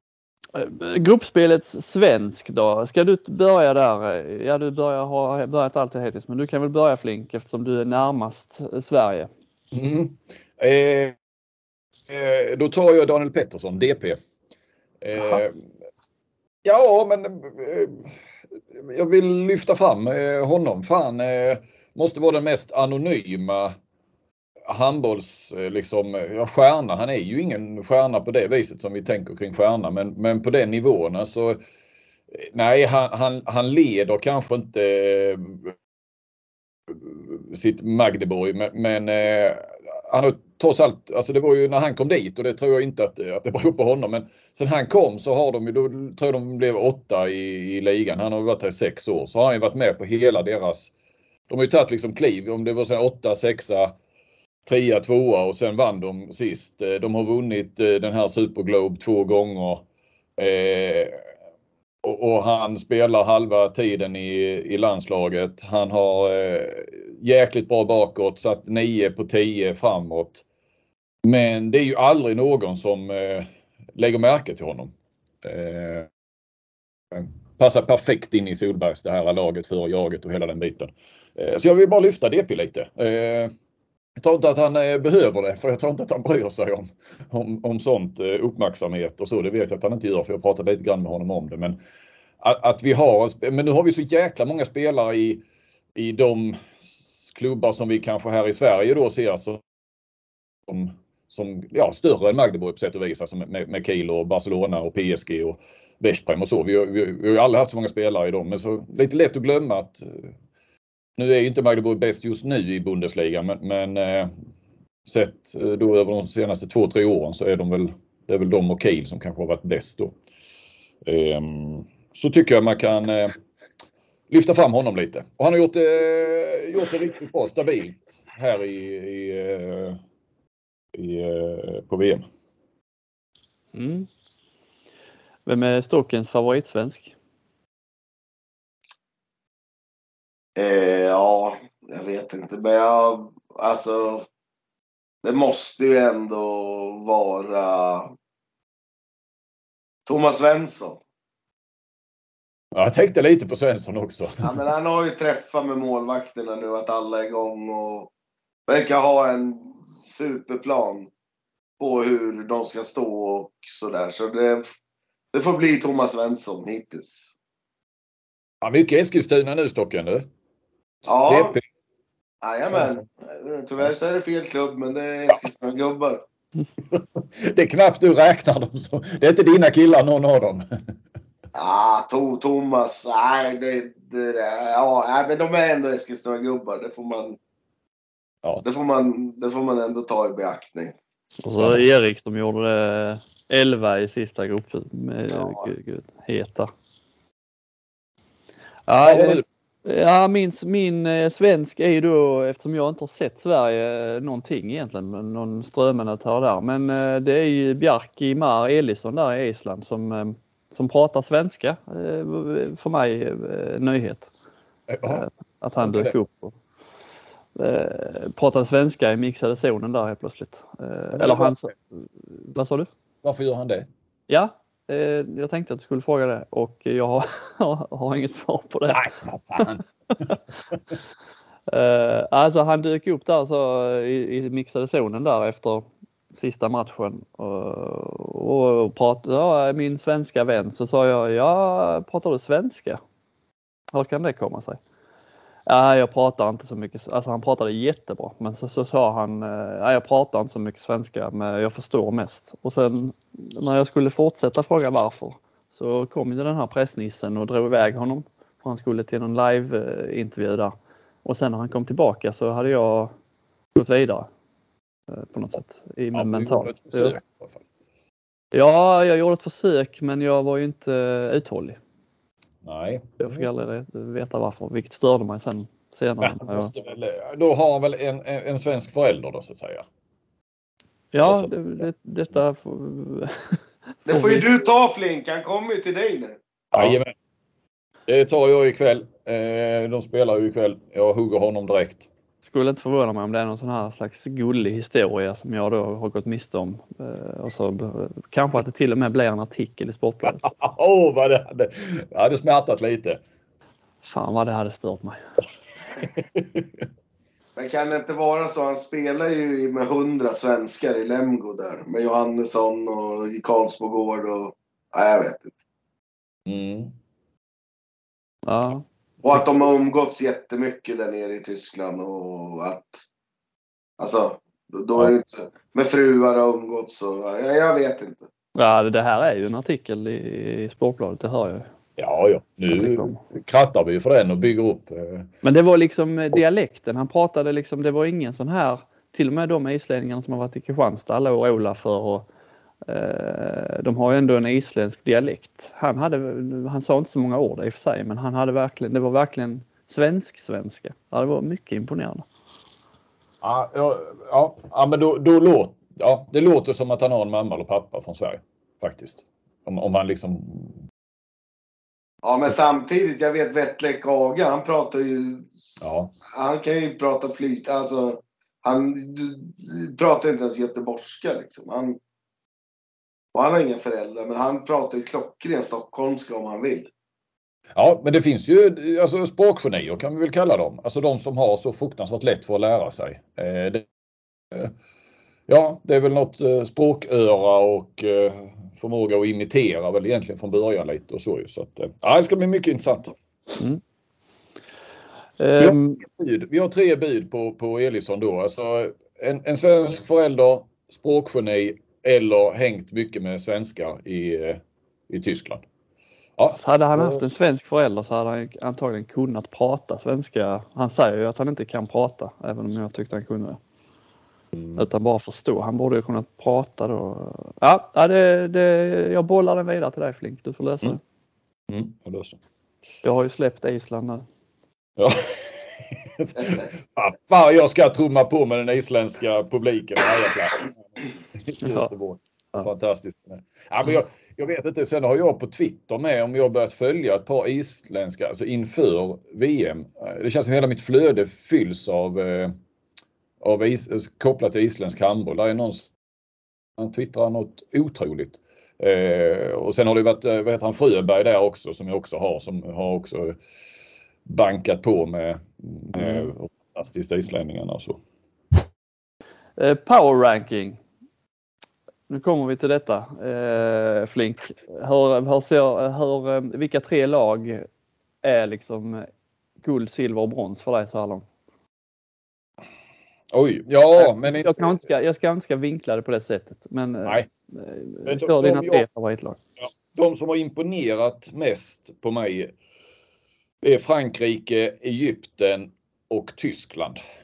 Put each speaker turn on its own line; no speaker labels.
Eh, gruppspelets svensk då, ska du börja där? Ja, du börjar, har börjat alltid hittills, men du kan väl börja Flink eftersom du är närmast Sverige. Mm.
Eh, eh, då tar jag Daniel Pettersson, DP. Eh, ja, men eh, jag vill lyfta fram eh, honom. Fan, eh, måste vara den mest anonyma handbolls eh, liksom, ja, stjärna. Han är ju ingen stjärna på det viset som vi tänker kring stjärna men, men på den nivån alltså. Nej, han, han, han leder kanske inte sitt Magdeborg men, men han har trots allt, alltså det var ju när han kom dit och det tror jag inte att, att det beror på honom men sen han kom så har de ju, då tror jag de blev åtta i, i ligan. Han har varit här i sex år så har han ju varit med på hela deras, de har ju tagit liksom kliv om det var så åtta, sexa trea, tvåa och sen vann de sist. Eh, de har vunnit eh, den här Superglobe två gånger. Eh, och, han spelar halva tiden i, i landslaget. Han har eh, jäkligt bra bakåt, satt 9 på 10 framåt. Men det är ju aldrig någon som eh, lägger märke till honom. Eh, passar perfekt in i Solbergs det här laget för jaget och hela den biten. Eh, så jag vill bara lyfta DP lite. Jag tror inte att han eh, behöver det för jag tror inte att han bryr sig om, om, om sånt eh, uppmärksamhet och så. Det vet jag att han inte gör för jag pratade lite grann med honom om det. Men att, att vi har, men nu har vi så jäkla många spelare i, i de klubbar som vi kanske här i Sverige då ser som, som ja, större än Magdeburg på sätt och vis. Alltså med, med Kiel och Barcelona och PSG och Veszprem och så. Vi har, vi, vi har aldrig haft så många spelare i dem. Men så lite lätt att glömma att eh, nu är ju inte Magdeburg bäst just nu i Bundesliga men, men eh, sett eh, då över de senaste två, tre åren så är de väl, det är väl de och Kiel som kanske har varit bäst då. Eh, så tycker jag man kan eh, lyfta fram honom lite. Och han har gjort, eh, gjort det riktigt bra, stabilt här i, i, eh, i på VM.
Mm. Vem är Stockens favoritsvensk?
Eh, ja, jag vet inte. Men jag, alltså. Det måste ju ändå vara Thomas Svensson.
Ja, jag tänkte lite på Svensson också.
Ja, men han har ju träffat med målvakterna nu att alla är igång och verkar ha en superplan på hur de ska stå och sådär. Så det, det får bli Thomas Svensson hittills.
Ja, mycket Eskilstuna nu Stocken du.
Ja. Jajamän. Tyvärr så är det fel klubb, men det är Eskilstuna-gubbar.
det är knappt du räknar dem som. Det är inte dina killar någon av dem.
Ja, to, Thomas. Nej, det, det, ja, men de är ändå Eskilstuna-gubbar. Det får man. Ja. Det får man. Det får man ändå ta i beaktning.
Och så Erik som gjorde det 11 i sista gruppen. Med, ja. gud, gud, heta. Ja, Ja, min, min eh, svensk är ju då, eftersom jag inte har sett Sverige eh, någonting egentligen, någon strömminut här och där. Men eh, det är ju Bjarki Mar Elisson där i Island som, eh, som pratar svenska. Eh, för mig eh, nyhet.
Ja.
Att han dök upp och eh, pratade svenska i mixade zonen där helt plötsligt. Eh, eller han, vad sa du?
Varför gör han det?
Ja, eh, jag tänkte att du skulle fråga det och jag har, har inget svar på det.
Nej, vad fan.
Eh, alltså han dök upp där så i, i mixade zonen där efter sista matchen och, och pratade, ja, min svenska vän, så sa jag, ja, pratar du svenska? Hur kan det komma sig? Ja, jag pratar inte så mycket, alltså han pratade jättebra, men så, så sa han, eh, ja, jag pratar inte så mycket svenska, men jag förstår mest. Och sen när jag skulle fortsätta fråga varför så kom ju den här pressnissen och drog iväg honom. För han skulle till någon live-intervju eh, där. Och sen när han kom tillbaka så hade jag gått vidare på något sätt i
Ja,
mentalt.
ett försök i alla fall.
Ja, jag gjorde ett försök men jag var ju inte uthållig.
Nej.
Jag fick aldrig veta varför, vilket störde mig sen senare.
Ja, väl, då har han väl en, en, en svensk förälder då så att säga.
Ja, det, det, detta... får-
Det får ju du ta Flink. Han kommer ju till dig nu.
Ja.
Jajamän. Det tar jag ikväll. Eh, de spelar ju ikväll. Jag hugger honom direkt.
Skulle inte förvåna mig om det är någon sån här slags gullig historia som jag då har gått miste om. Eh, Och så kanske att det till och med blir en artikel i Sportbladet.
Åh, vad det hade, det hade smärtat lite.
Fan vad det hade stört mig.
Men kan det inte vara så? Han spelar ju med hundra svenskar i Lemgo där. Med Johannesson och i Karlsbogård och... Nej, jag vet inte.
Mm.
Ja,
Och att de har umgåtts jättemycket där nere i Tyskland och att... Alltså, då, är det inte. Med fruar har umgåtts och... Jag, jag vet inte.
ja det här är ju en artikel i, Sportbladet, det hör jag ju.
Ja, ja. Nu
om.
krattar vi för den och bygger upp. eh,
Men det var liksom eh, dialekten. Han pratade liksom, det var ingen sån här, till och med de islänningarna som har varit i Kristianstad, alla och Ola för och de har ju ändå en isländsk dialekt. Han hade, han sa inte så många ord i och för sig, men han hade verkligen, det var verkligen svensk-svenska. Ja, det var mycket imponerande.
Ja, ja, ja, ja men då, då låt, ja, det låter som att han har en mamma eller pappa från Sverige. Faktiskt. Om, om man liksom...
Ja, men samtidigt, jag vet Vettlek Aga, han pratar ju...
Ja.
Han kan ju prata flyt. Alltså, han du- pratar inte ens göteborgska liksom. Han, och han har inga föräldrar, men han pratar ju klockren stockholmska om han vill.
Ja, men det finns ju alltså, språkgenier kan vi väl kalla dem. Alltså de som har så fruktansvärt lätt för att lära sig. Eh, det, eh, ja, det är väl något eh, språköra och eh, förmåga att imitera väl egentligen från början lite och så ju. Så att, eh, ja, det ska bli mycket intressant.
Ehm,
Bud. Vi har tre bud på, på Elisson då. Alltså en, en svensk förälder, språkgeni eller hängt mycket med svenskar i, eh, i Tyskland. Ja,
hade han haft en svensk förälder så hade han antagligen kunnat prata svenska. Han säger ju att han inte kan prata, även om jag tyckte han kunde det.
Mm.
Utan bara förstå. Han borde ju kunna prata då. Ja, ja det, det, jag bollar den vidare till dig Flink. Du får lösa
Mm.
det.
Mm, jag löser.
Jag har ju släppt Island nu.
Ja. Fan, jag ska trumma på med den isländska publiken. Göteborg. Fantastiskt. Ja, men jag, jag vet inte, sen har jag på Twitter med om jag börjat följa ett par isländska, alltså inför VM. Det känns som hela mitt flöde fylls av, eh, av is, kopplat till isländsk handboll. Där är någon som twittrar något otroligt. Eh, och sen har det varit, eh, vad heter han, Fröberg där också som jag också har som har också bankat på med
Mm.
fantastiska islänningarna och så.
Eh, power ranking. Nu kommer vi till detta eh, Flink. Hur, hur ser, hur, eh, vilka tre lag är liksom guld, silver och brons för dig så här långt?
Oj, ja men
jag, kanske inte ska, jag ska inte ska vinkla det på det sättet. Men eh,
Nej.
eh, kör dina tre favoritlag.
de som har imponerat mest på mig är Frankrike, Egypten och Tyskland.